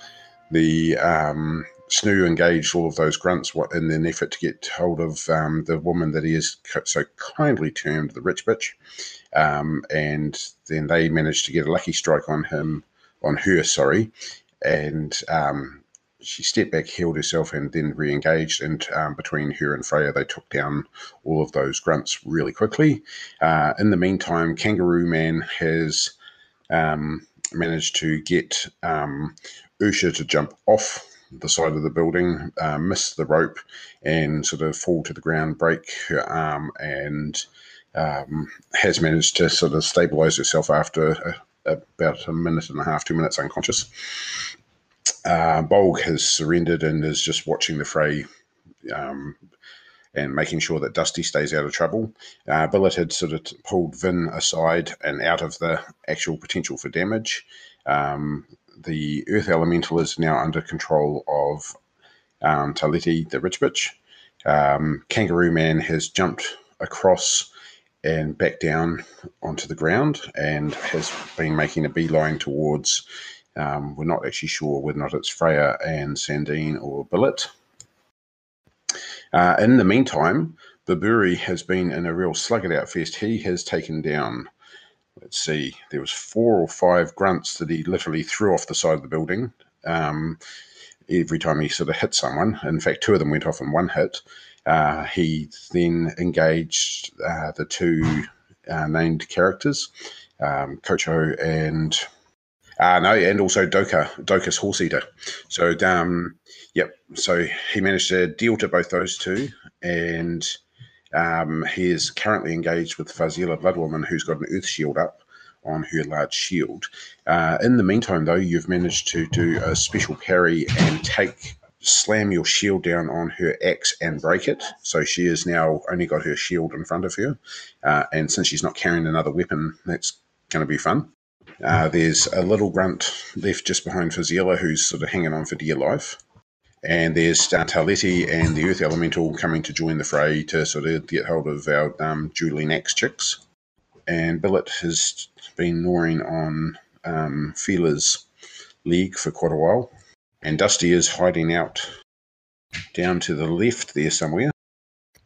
The um, Snoo engaged all of those grunts wa- in an effort to get hold of um, the woman that he is co- so kindly termed the rich bitch, um, and then they managed to get a lucky strike on him, on her, sorry, and um, she stepped back, healed herself, and then re-engaged. And um, between her and Freya, they took down all of those grunts really quickly. Uh, in the meantime, Kangaroo Man has um, managed to get um, Usha to jump off the side of the building, uh, miss the rope, and sort of fall to the ground, break her arm, and um, has managed to sort of stabilize herself after uh about a minute and a half, two minutes unconscious. Uh, Bolg has surrendered and is just watching the fray um, and making sure that Dusty stays out of trouble. Uh, Billet had sort of t- pulled Vin aside and out of the actual potential for damage. Um, the Earth Elemental is now under control of um, Taliti, the Rich Bitch. Um, Kangaroo Man has jumped across and back down onto the ground and has been making a beeline towards. Um, we're not actually sure whether or not it's Freya and Sandine or Billet. Uh, in the meantime, Baburi has been in a real slug it out fest. He has taken down let's see, there was four or five grunts that he literally threw off the side of the building. Um, every time he sort of hit someone, in fact, two of them went off in one hit. Uh, he then engaged uh, the two uh, named characters, um, Kocho and uh, no, and also Doka, Doka's horse eater. So, um, yep. So he managed to deal to both those two, and um, he is currently engaged with Fazila Bloodwoman, who's got an Earth Shield up on her large shield. Uh, in the meantime, though, you've managed to do a special parry and take slam your shield down on her axe and break it. So she has now only got her shield in front of her, uh, and since she's not carrying another weapon, that's going to be fun. Uh, there's a little grunt left just behind Fazila, who's sort of hanging on for dear life and there's Stantaletti and the Earth Elemental coming to join the fray to sort of get hold of our um, Julie Nax chicks. And Billet has been gnawing on um, Feeler's leg for quite a while. And Dusty is hiding out down to the left there somewhere.